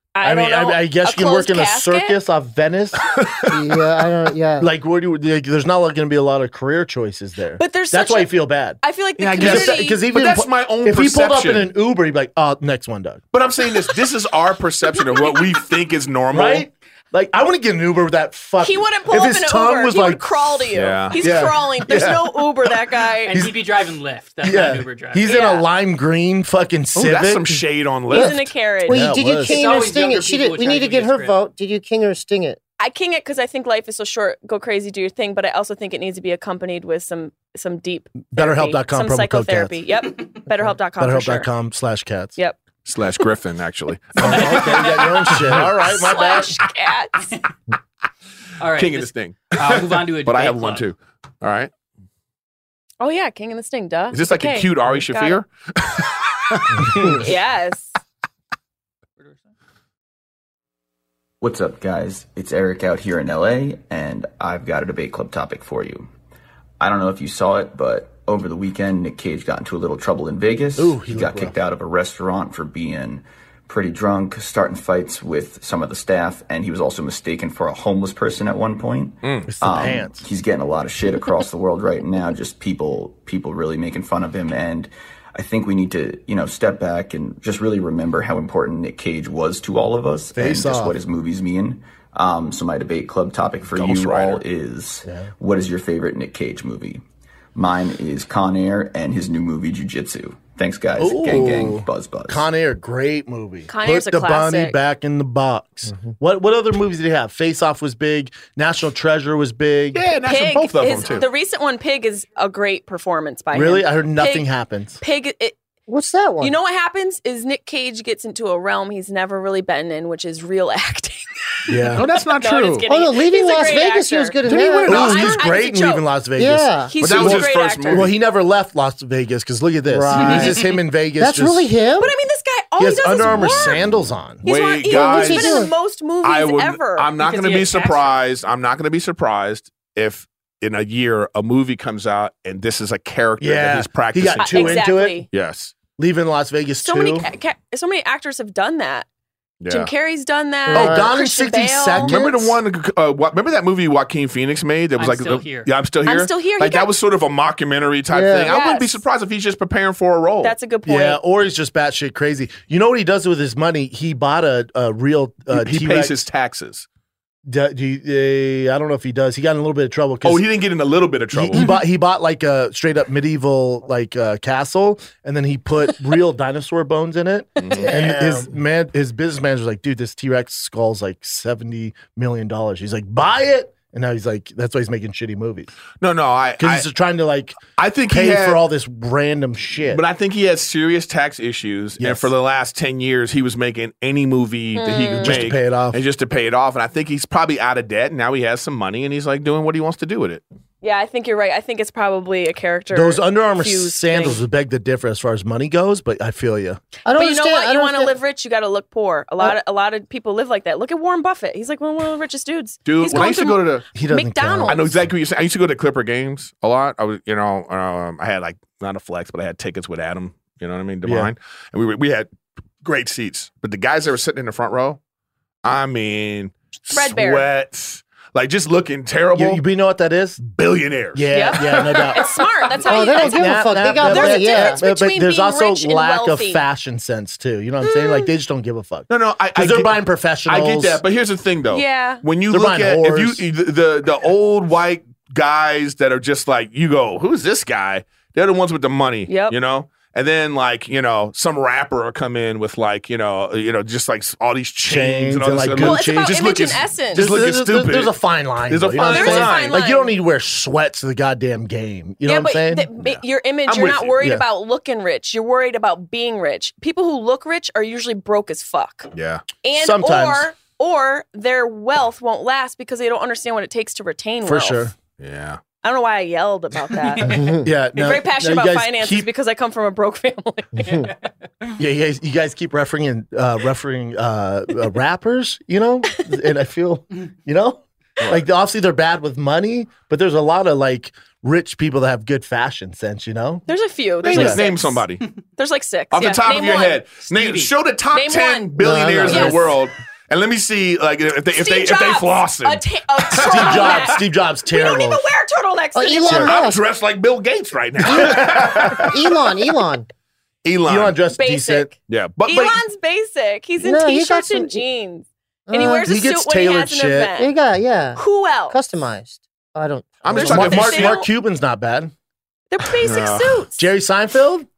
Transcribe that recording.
Eh. I, I, mean, don't know. I, I guess A you can work closed in casket? a circus off Venice. yeah, I don't. Yeah. like, where do you, like, there's not going to be a lot of career choices there. But there's that's such why a- I feel bad. I feel like the Yeah, I guess- community. Because But even that's my own If he pulled up in perception. an Uber, he'd be like, "Oh, next one, Doug." But I'm saying this. This is our perception of what we think is normal. Right? Like, I want to get an Uber with that fucking. He wouldn't pull if up his in an tongue Uber. Was he like, would crawl to you. Yeah. He's Yeah. crawling. There's Yeah. no Uber. That guy. And he'd be driving Lyft. That's Yeah, not Uber driving. he's in a Yeah. lime green fucking Ooh, Civic. that's some shade on He's Lyft. in a carriage. Wait, Yeah, it did you was. king It's it or always sting younger it? She people did. who We try need to do to get this her crap. vote. Did you king her or sting it? I king it because I think life is so short. Go crazy, do your thing. But I also think it needs to be accompanied with some some deep therapy, BetterHelp.com some promo code psychotherapy. cats. Yep. BetterHelp.com. for sure. BetterHelp.com slash cats. Yep. Slash Griffin, actually. okay, you got your own shit. All right, my bad. Slash cats. All right, King of this this- thing. I'll move on to a But I debate have one club. too. All right. Oh yeah, King and the Sting. Duh. Is this like a Okay. cute Ari Got Shafir? Mm. it. Yes. What's up, guys? It's Eric out here in LA, and I've got a debate club topic for you. I don't know if you saw it, but over the weekend, Nick Cage got into a little trouble in Vegas. Ooh, he he looked got rough. kicked out of a restaurant for being pretty drunk, starting fights with some of the staff, and he was also mistaken for a homeless person at one point. It's the Um, pants. He's getting a lot of shit across the world right now. Just people, people really making fun of him, and I think we need to, you know, step back and just really remember how important Nick Cage was to all of us, and Face just off. what his movies mean. Um, so my debate club topic for Ghost you Rider. all is: What is your favorite Nick Cage movie? Mine is Con Air and his new movie Jujitsu. Thanks, guys. Gang, gang, Ooh. buzz, buzz. Con Air, great movie. Con Put Air's a the Bonnie classic. back in the box. Mm-hmm. What what other movies did he have? Face Off was big. National Treasure was big. Yeah, and that's Pig. from both of them is- too. The recent one, Pig, is a great performance by him. Really, I heard nothing Pig- happens. Pig. It, What's that one? you know what happens is Nick Cage gets into a realm he's never really been in, which is real acting. no, Yeah. that's not No, I'm true. just kidding. Oh no, leaving He's a Las great Vegas, actor. he was good in Did he win that. an Ooh, I- he's I- great in it's a Leaving joke. Las Vegas. Yeah. He's But that he's was a his great first actor. movie. Well, he never left Las Vegas because look at this. Right. This is him in Vegas. That's just- really him. Oh, But I mean, this guy all He he, has does Under is Armour work. sandals on. He's, Wait, one, he's, guys. he's been in the most movies I would, ever. I'm not because going to he be attacks her. surprised. I'm not going to be surprised if in a year a movie comes out and this is a character that Yeah, he's practicing. got two- into it? exactly. yes. Leaving Las Vegas So too. many, ca- ca- so many actors have done that. Yeah. Jim Carrey's done that. Oh, Gone in Christian 60 Bale. Seconds? Remember the one? Uh, what, remember that movie Joaquin Phoenix made? That was I'm like, Still the- Here. yeah, I'm still here. I'm still here. He Like that got- was sort of a mockumentary type Yeah. thing. I wouldn't be Yes. surprised if he's just preparing for a role. That's a good point. yeah, or he's just batshit crazy. You know what he does with his money? He bought a, a real uh, he T-Rex. pays his taxes. Do, do you- eh, I don't know if he does. He got in a little bit of trouble. 'cause Oh, he didn't get in a little bit of trouble. He, he bought he bought like a straight up medieval like uh, castle, and then he put real dinosaur bones in it. And his man, his business manager's like, dude, this T Rex skull's like seventy million dollars. He's like, buy it. And now he's like, that's why he's making shitty movies no, no, I. I- because he's trying to like I think he pay had- for all this random shit. But I think he had serious tax issues, and Yes. for the last ten years, he was making any movie that he could Hmm. Just to make pay it off. and just to pay it off. And I think he's probably out of debt and now. He has some money, and he's like doing what he wants to do with it. Yeah, I think you're right. I think it's probably a character. Those Under Armour fused sandals thing. would beg to differ as far as money goes, but I feel you. I don't but you know understand- I what? You want don't to understand- live rich, you got to look poor. A lot, of, a lot of people live like that. Look at Warren Buffett. He's like one of the richest dudes. Dude, He's when I going used to through go to the He doesn't count. McDonald's. I know exactly what you're saying. I used to go to Clipper games a lot. I was, you know, um, I had like not a flex, but I had tickets with Adam. You know what I mean, Yeah. Divine, and we were, we had great seats. But the guys that were sitting in the front row, I mean, Threadbare. sweats, like just looking terrible. You, you know what that is? billionaires. Yeah, Yep. yeah, no doubt. It's smart. That's how Oh, you. they don't that's give a how- fuck. They got There's money, a yeah. difference But- but between there's being also rich and lack wealthy. of fashion sense too. You know what I'm saying? Like they just don't give a fuck. No, no, I, I Because they're get- buying I professionals. get that, but here's the thing, though. Yeah. When you They're look buying at if whores. you the, the the old white guys that are just like you go, who's this guy? They're the ones with the money. Yep. You know. And then like you know some rapper will come in with like you know you know just like s- all these Chains chains, and all and, this like, stuff. blue Well, it's Just about image and looking- essence. just looking there's, there's- stupid. There's a fine line. There's a though, you know what fine I'm There's a saying? fine Like you don't line. need to wear sweats to the goddamn game. You know yeah, what I'm saying? but the- your image, I'm you're with not you. worried Yeah. about looking rich. You're worried about being rich. People who look rich are usually broke as fuck. yeah. And Sometimes. or or their wealth won't last because they don't understand what it takes to retain For wealth. sure. Yeah. I don't know why I yelled about that. I'm Yeah, no, very passionate no, you about guys finances keep- because I come from a broke family. yeah, you guys, you guys keep refereeing, uh, refereeing uh, uh, rappers, you know, and I feel, you know, like obviously they're bad with money, but there's a lot of like rich people that have good fashion sense, you know. There's a few. There's Name, like name six. somebody There's like six. off yeah. the top Name of your one. head. Name, show the top Name ten one. billionaires No, no. in the Yes. world, and let me see like if they if they Steve if they Jobs, flossing. A ta- a Steve turtleneck. Jobs. Steve Jobs. We don't even Terrible. wear turtlenecks. Oh, anymore. Elon I'm Musk. dressed like Bill Gates right now. Elon, Elon. Elon. You don't dress decent. Basic. Yeah, but, but Elon's basic. He's in No, he got t-shirts some- e-, and jeans, and he Uh, wears a he suit gets when he tailored has an shit. You event. got yeah, Who else? customized. I don't. I'm just talking I don't Mark, know. Mark- Mark, They Mark don't- Cuban's not bad. They're basic Nah. suits, Jerry Seinfeld.